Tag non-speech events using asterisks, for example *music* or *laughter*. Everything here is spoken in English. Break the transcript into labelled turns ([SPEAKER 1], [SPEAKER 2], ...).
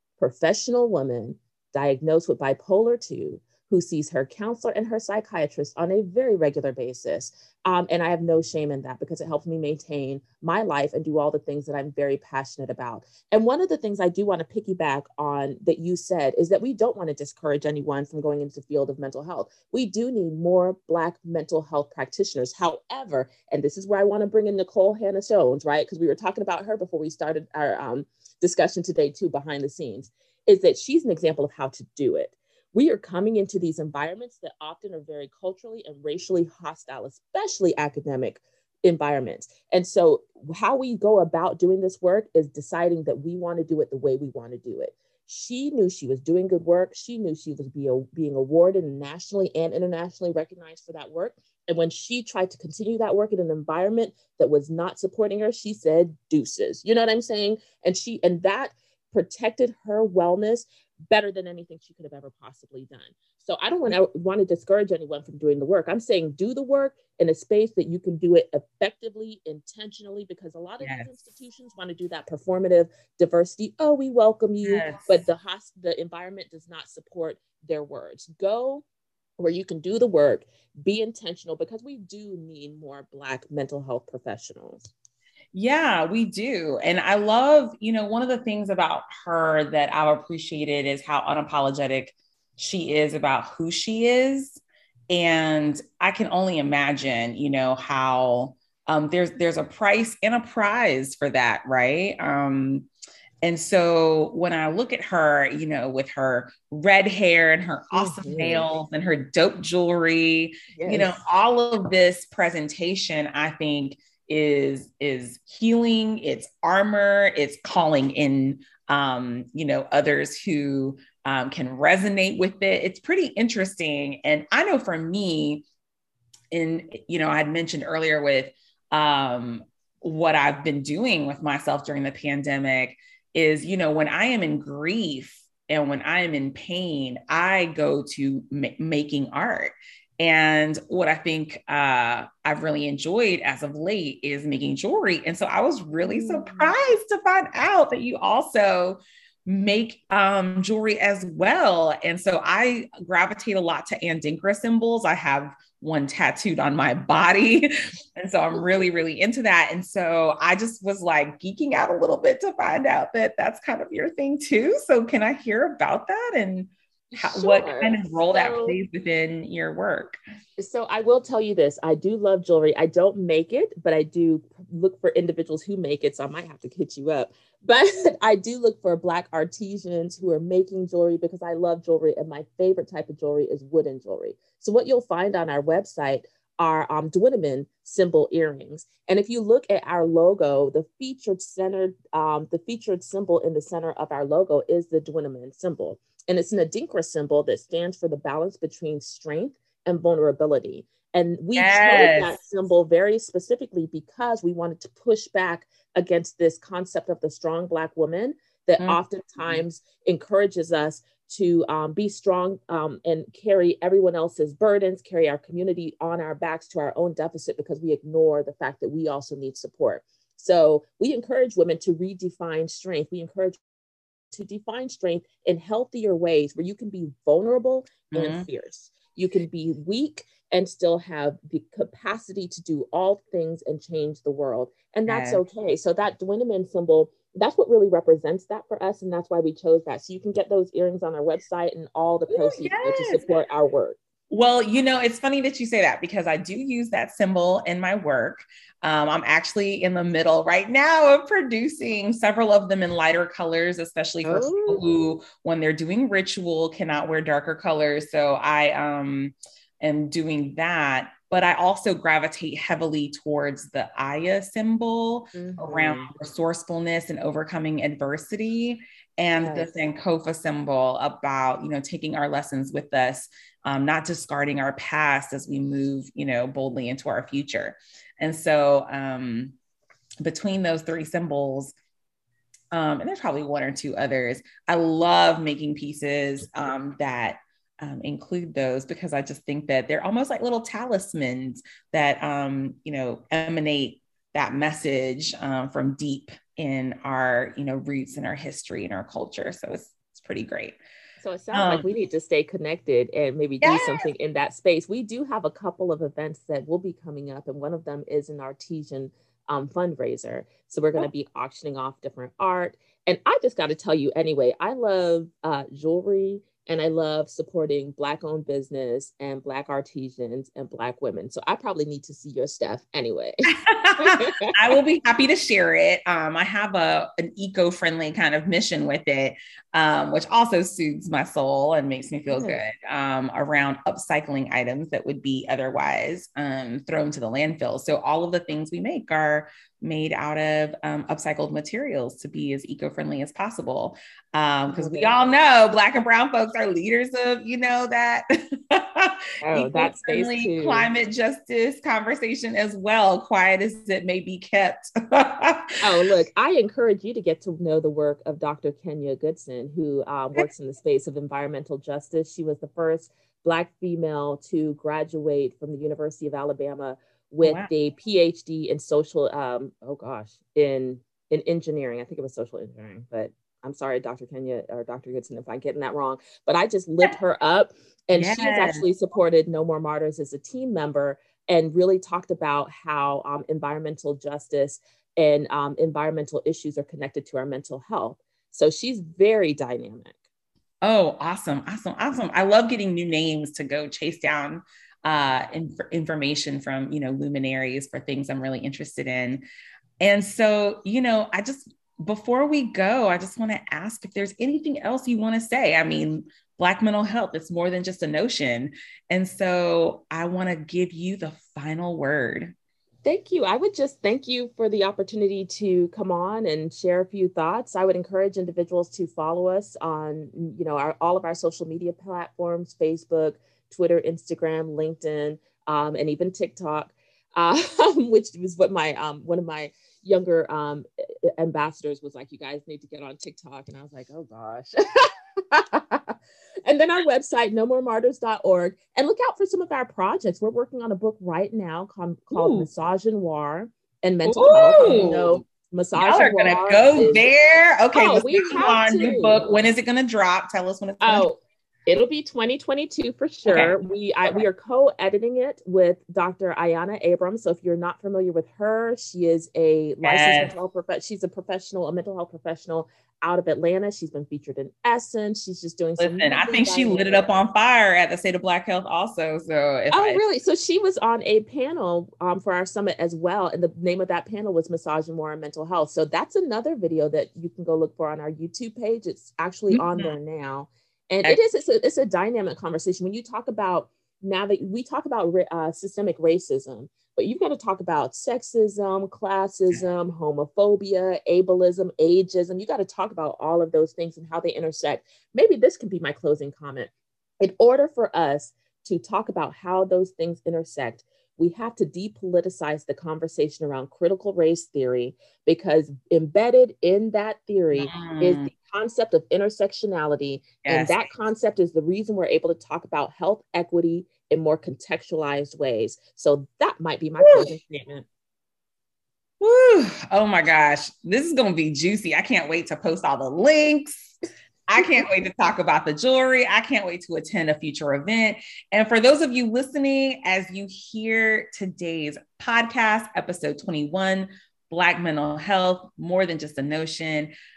[SPEAKER 1] professional woman diagnosed with bipolar 2 who sees her counselor and her psychiatrist on a very regular basis. Um, and I have no shame in that because it helps me maintain my life and do all the things that I'm very passionate about. And one of the things I do want to piggyback on that you said is that we don't want to discourage anyone from going into the field of mental health. We do need more Black mental health practitioners. However, and this is where I want to bring in Nikole Hannah-Jones, right? Because we were talking about her before we started our um, discussion today, too, behind the scenes, is that she's an example of how to do it we are coming into these environments that often are very culturally and racially hostile, especially academic environments. And so, how we go about doing this work is deciding that we want to do it the way we want to do it. She knew she was doing good work. She knew she was be, being awarded nationally and internationally recognized for that work. And when she tried to continue that work in an environment that was not supporting her, she said deuces. You know what I'm saying? And she, and that protected her wellness better than anything she could have ever possibly done. So I don't want to want to discourage anyone from doing the work. I'm saying do the work in a space that you can do it effectively, intentionally, because a lot of yes. these institutions want to do that performative diversity. Oh, we welcome you, yes. but the host the environment does not support their words. Go where you can do the work, be intentional because we do need more Black mental health professionals.
[SPEAKER 2] Yeah, we do. And I love, you know, one of the things about her that I've appreciated is how unapologetic she is about who she is. And I can only imagine, you know, how um, there's there's a price and a prize for that, right? Um, and so when I look at her, you know, with her red hair and her awesome mm-hmm. nails and her dope jewelry, yes. you know, all of this presentation, I think is is healing, it's armor, it's calling in um, you know, others who um, can resonate with it. It's pretty interesting. And I know for me, in you know, I'd mentioned earlier with um, what I've been doing with myself during the pandemic is, you know, when I am in grief and when I am in pain, I go to ma- making art. And what I think uh, I've really enjoyed as of late is making jewelry. And so I was really mm. surprised to find out that you also make um, jewelry as well. And so I gravitate a lot to Adinkra symbols. I have one tattooed on my body. *laughs* and so I'm really, really into that. And so I just was like geeking out a little bit to find out that that's kind of your thing too. So can I hear about that and how, sure. what kind of role so, that plays within your work?
[SPEAKER 1] So I will tell you this I do love jewelry. I don't make it, but I do look for individuals who make it. So I might have to hit you up. *laughs* But I do look for Black artisans who are making jewelry because I love jewelry. And my favorite type of jewelry is wooden jewelry. So what you'll find on our website are um, Dwennimmen symbol earrings. And if you look at our logo, the featured centered, um, the featured symbol in the center of our logo is the Dwennimmen symbol. And it's an Adinkra symbol that stands for the balance between strength and vulnerability. And we yes. chose that symbol very specifically because we wanted to push back against this concept of the strong Black woman that mm-hmm. oftentimes encourages us to um, be strong um, and carry everyone else's burdens, carry our community on our backs to our own deficit because we ignore the fact that we also need support. So we encourage women to redefine strength. We encourage to define strength in healthier ways where you can be vulnerable mm-hmm. and fierce. You can be weak and still have the capacity to do all things and change the world. And that's okay. So that Dwennimmen symbol, that's what really represents that for us. And that's why we chose that. So you can get those earrings on our website and all the proceeds Ooh, yes. to support our work.
[SPEAKER 2] Well, you know, it's funny that you say that because I do use that symbol in my work. Um, I'm actually in the middle right now of producing several of them in lighter colors, especially for oh. people who, when they're doing ritual, cannot wear darker colors. So I um, am doing that. But I also gravitate heavily towards the Aya symbol mm-hmm. around resourcefulness and overcoming adversity, and yes. the Sankofa symbol about you know taking our lessons with us, um, not discarding our past as we move you know boldly into our future. And so um, between those three symbols, um, and there's probably one or two others. I love making pieces um, that um, include those because I just think that they're almost like little talismans that um, you know emanate that message um, from deep in our you know roots and our history and our culture. So it's it's pretty great.
[SPEAKER 1] So it sounds um, like we need to stay connected and maybe do something in that space. We do have a couple of events that will be coming up, and one of them is an artesian um, fundraiser. So we're going to be auctioning off different art. And I just got to tell you anyway, I love uh, jewelry and I love supporting Black owned business and Black artisans and Black women. So I probably need to see your stuff anyway. *laughs*
[SPEAKER 2] I will be happy to share it. Um, I have a, an eco friendly kind of mission with it, um, which also soothes my soul and makes me feel good um, around upcycling items that would be otherwise um, thrown to the landfill. So all of the things we make are made out of um, upcycled materials to be as eco-friendly as possible. Because um, we all know black and brown folks are leaders of you know that *laughs* oh, that climate justice conversation as well quiet as it may be kept. *laughs*
[SPEAKER 1] Oh look i encourage you to get to know the work of dr kenya goodson who um, works in the space of environmental justice. She was the first black female to graduate from the university of alabama with wow. a PhD in social um oh gosh in in engineering. I think it was social engineering, but I'm sorry, Dr. Kenya or Dr. Goodson, if I'm getting that wrong, but I just lift her up. And yes. she's actually supported No More Martyrs as a team member and really talked about how um, environmental justice and um, environmental issues are connected to our mental health. So she's very dynamic.
[SPEAKER 2] Oh, awesome. Awesome. Awesome. I love getting new names to go chase down uh, inf- information from, you know, luminaries for things I'm really interested in. And so, you know, I just, before we go, I just want to ask if there's anything else you want to say. I mean, Black mental health, it's more than just a notion. And so I want to give you the final word.
[SPEAKER 1] Thank you. I would just thank you for the opportunity to come on and share a few thoughts. I would encourage individuals to follow us on, you know, our, all of our social media platforms, Facebook, Twitter, Instagram, LinkedIn, um, and even TikTok, uh, *laughs* which was what my um, one of my younger um, ambassadors was like. You guys need to get on TikTok, and I was like, oh gosh. *laughs* and then our website, nomoremartyrs.org. And look out for some of our projects. We're working on a book right now called, called Misogynoir and Mental Ooh. Health. You know,
[SPEAKER 2] Massage Y'all are gonna go is, there. Okay, oh, we have to. new book. When is it gonna drop? Tell us when it's.
[SPEAKER 1] oh, drop. It'll be 2022 for sure. Okay. We I, we are co-editing it with Dr. Ayanna Abrams. So if you're not familiar with her, she is a yes. licensed mental health professional. She's a professional, a mental health professional out of Atlanta. She's been featured in Essence. She's just doing
[SPEAKER 2] Listen, some. I think she lit it up on fire at the State of Black Health also. So
[SPEAKER 1] oh, I, really? So she was on a panel um, for our summit as well, and the name of that panel was Misogynoir and Mental Health. So that's another video that you can go look for on our YouTube page. It's actually mm-hmm. on there now and it is it's a, it's a dynamic conversation. When you talk about now that we talk about uh, systemic racism but you've got to talk about sexism classism homophobia ableism ageism. You got to talk about all of those things and how they intersect. Maybe this can be my closing comment. In order for us to talk about how those things intersect we have to depoliticize the conversation around critical race theory because embedded in that theory mm. is the concept of intersectionality. Yes. And that concept is the reason we're able to talk about health equity in more contextualized ways. So that might be my closing statement.
[SPEAKER 2] Woo. Oh my gosh, this is going to be juicy. I can't wait to post all the links. I can't wait to talk about the jewelry. I can't wait to attend a future event. And for those of you listening, as you hear today's podcast, episode 21, Black mental health, more than just a notion